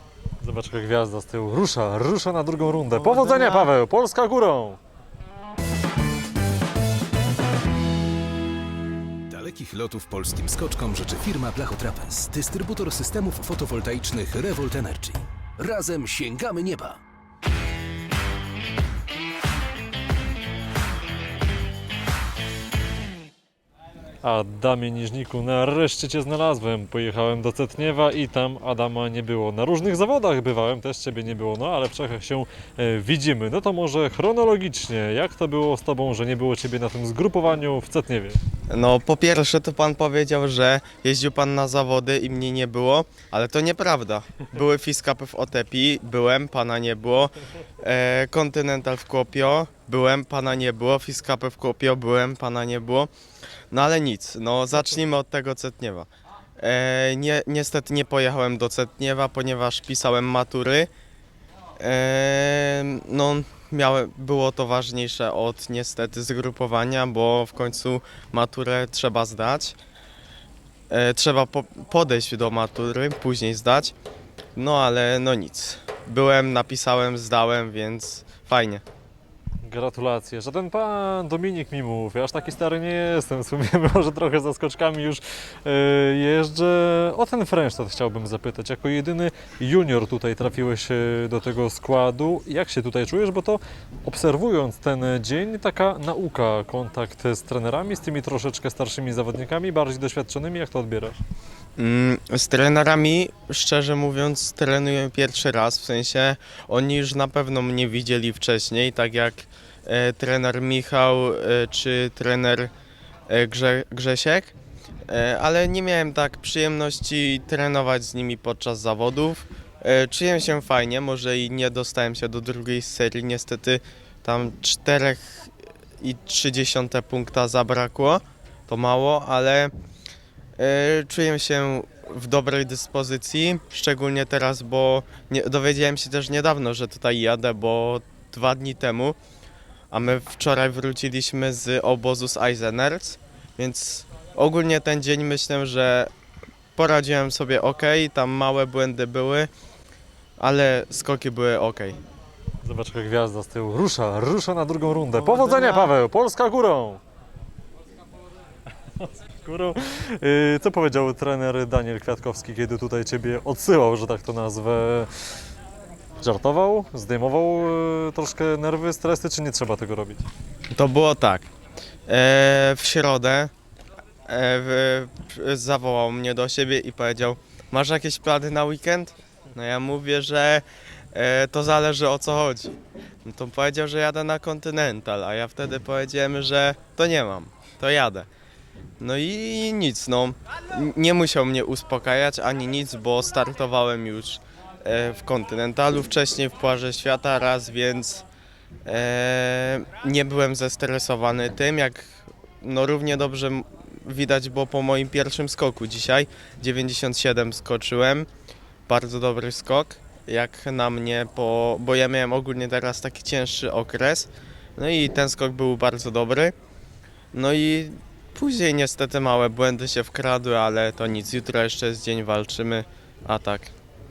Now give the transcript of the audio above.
Zobacz jak gwiazda z tyłu rusza, rusza na drugą rundę. Powodzenia Paweł, Polska górą! Dalekich lotów polskim skoczkom życzy firma Blachotrapez, dystrybutor systemów fotowoltaicznych Revolt Energy. Razem sięgamy nieba! Adamie Niżniku, nareszcie Cię znalazłem. Pojechałem do Cetniewa i tam Adama nie było. Na różnych zawodach bywałem, też Ciebie nie było, no ale w Czechach się e, widzimy. No to może chronologicznie, jak to było z Tobą, że nie było Ciebie na tym zgrupowaniu w Cetniewie? No po pierwsze to pan powiedział, że jeździł pan na zawody i mnie nie było, ale to nieprawda. Były fiskapy w Otepi, byłem, pana nie było. E, Continental w Kłopio, byłem, pana nie było. Fiskapy w Kłopio, byłem, pana nie było. No ale nic, no zacznijmy od tego Cetniewa. E, nie, niestety nie pojechałem do Cetniewa, ponieważ pisałem matury. E, no miałem, było to ważniejsze od niestety zgrupowania, bo w końcu maturę trzeba zdać. E, trzeba po, podejść do matury, później zdać. No ale no nic. Byłem, napisałem, zdałem, więc fajnie. Gratulacje. Żaden pan Dominik mi mówi, aż taki stary nie jestem. W sumie może trochę za skoczkami już e, jeżdżę. O ten Frensztat chciałbym zapytać. Jako jedyny junior tutaj trafiłeś e, do tego składu. Jak się tutaj czujesz? Bo to obserwując ten dzień, taka nauka, kontakt z trenerami, z tymi troszeczkę starszymi zawodnikami, bardziej doświadczonymi. Jak to odbierasz? Mm, Z trenerami, szczerze mówiąc, trenuję pierwszy raz, w sensie oni już na pewno mnie widzieli wcześniej, tak jak e, trener Michał e, czy trener e, Grze, Grzesiek, e, ale nie miałem tak przyjemności trenować z nimi podczas zawodów. E, czułem się fajnie, może i nie dostałem się do drugiej serii, niestety tam 4,3 punkta zabrakło, to mało, ale Czuję się w dobrej dyspozycji, szczególnie teraz, bo nie, dowiedziałem się też niedawno, że tutaj jadę, bo dwa dni temu, a my wczoraj wróciliśmy z obozu z Eisenerz, więc ogólnie ten dzień myślę, że poradziłem sobie ok, tam małe błędy były, ale skoki były ok. Zobacz jak gwiazda z tyłu rusza, rusza na drugą rundę. Powodzenia Paweł, Polska górą! Górą. Y, Co powiedział trener Daniel Kwiatkowski, kiedy tutaj Ciebie odsyłał, że tak to nazwę? Żartował? Zdejmował y, troszkę nerwy, stresy, czy nie trzeba tego robić? To było tak. E, w środę e, zawołał mnie do siebie i powiedział: Masz jakieś plany na weekend? No ja mówię, że e, to zależy o co chodzi. No to powiedział, że jadę na Continental, a ja wtedy powiedziałem, że to nie mam, to jadę. No i nic, no. Nie musiał mnie uspokajać ani nic, bo startowałem już e, w Continentalu wcześniej, w Puarze Świata raz, więc e, nie byłem zestresowany tym, jak no równie dobrze widać było po moim pierwszym skoku dzisiaj. 97 skoczyłem, bardzo dobry skok, jak na mnie, po, bo ja miałem ogólnie teraz taki cięższy okres. No i ten skok był bardzo dobry. No i później niestety małe błędy się wkradły, ale to nic. Jutro jeszcze jest dzień, walczymy. A tak.